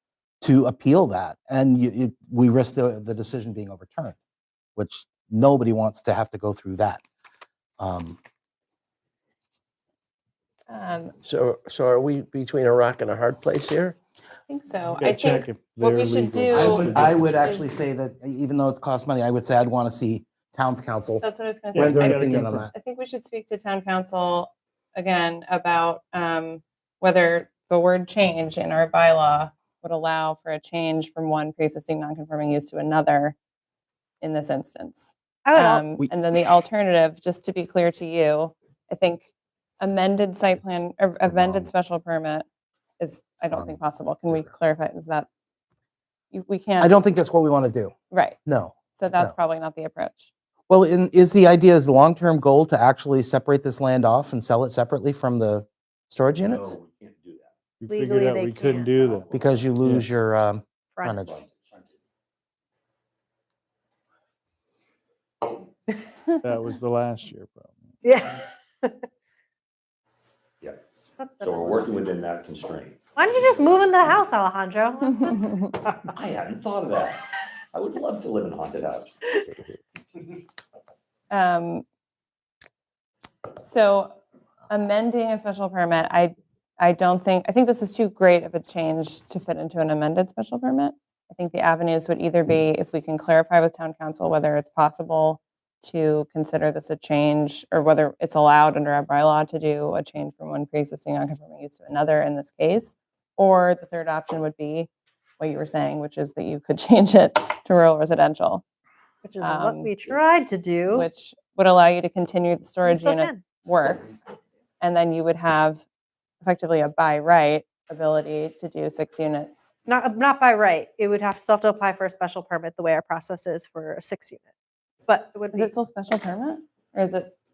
to appeal that and you, you, we risk the, the decision being overturned, which nobody wants to have to go through that. Um, Um, So, so are we between a rock and a hard place here? I think so. Gotta I check think, if what we they're should legal. I do- would, I would Yes. actually say that e, even though it costs money, I would say I'd want to see town's council. that's what I was gonna render say. an I- gotta opinion come on from- that. I think we should speak to town council again about um, whether the word change in our bylaw would allow for a change from one pre-existing non-conforming use to another in this instance. I would, al- Um, We- And then the alternative, just to be clear to you, I think amended site plan, or the wrong- amended special permit is, I It's don't wrong think possible. Can we measure. clarify, is that, you- we I can't, don't think that's what we want to do. right, No. so that's No. probably not the approach. Well, in, is the idea, is the long-term goal to actually separate this land off and sell it separately from the storage units? No, we can't do that. We Legally, figured out they we couldn't can't. do that. Because you lose your um, front. frontage. That was the last year problem. Yeah. Yeah. What the- So we're working within that constraint. Why don't you just move into the house, Alejandro? Let's just- I hadn't thought of that. I would love to live in a haunted house. Um, So amending a special permit, I, I don't think, I think this is too great of a change to fit into an amended special permit. I think the avenues would either be if we can clarify with town council whether it's possible to consider this a change or whether it's allowed under our bylaw to do a change from one pre-existing non-conforming use to another in this case. Or the third option would be what you were saying, which is that you could change it to rural residential, Which is what Um, we tried to do. We which would allow you to continue the storage still unit can. work, and then you would have effectively a by right ability to do six units. Not, not by right. It would have, still have to apply for a special permit, the way our process is for a six unit. But it would Is be, it still special permit? Or is it,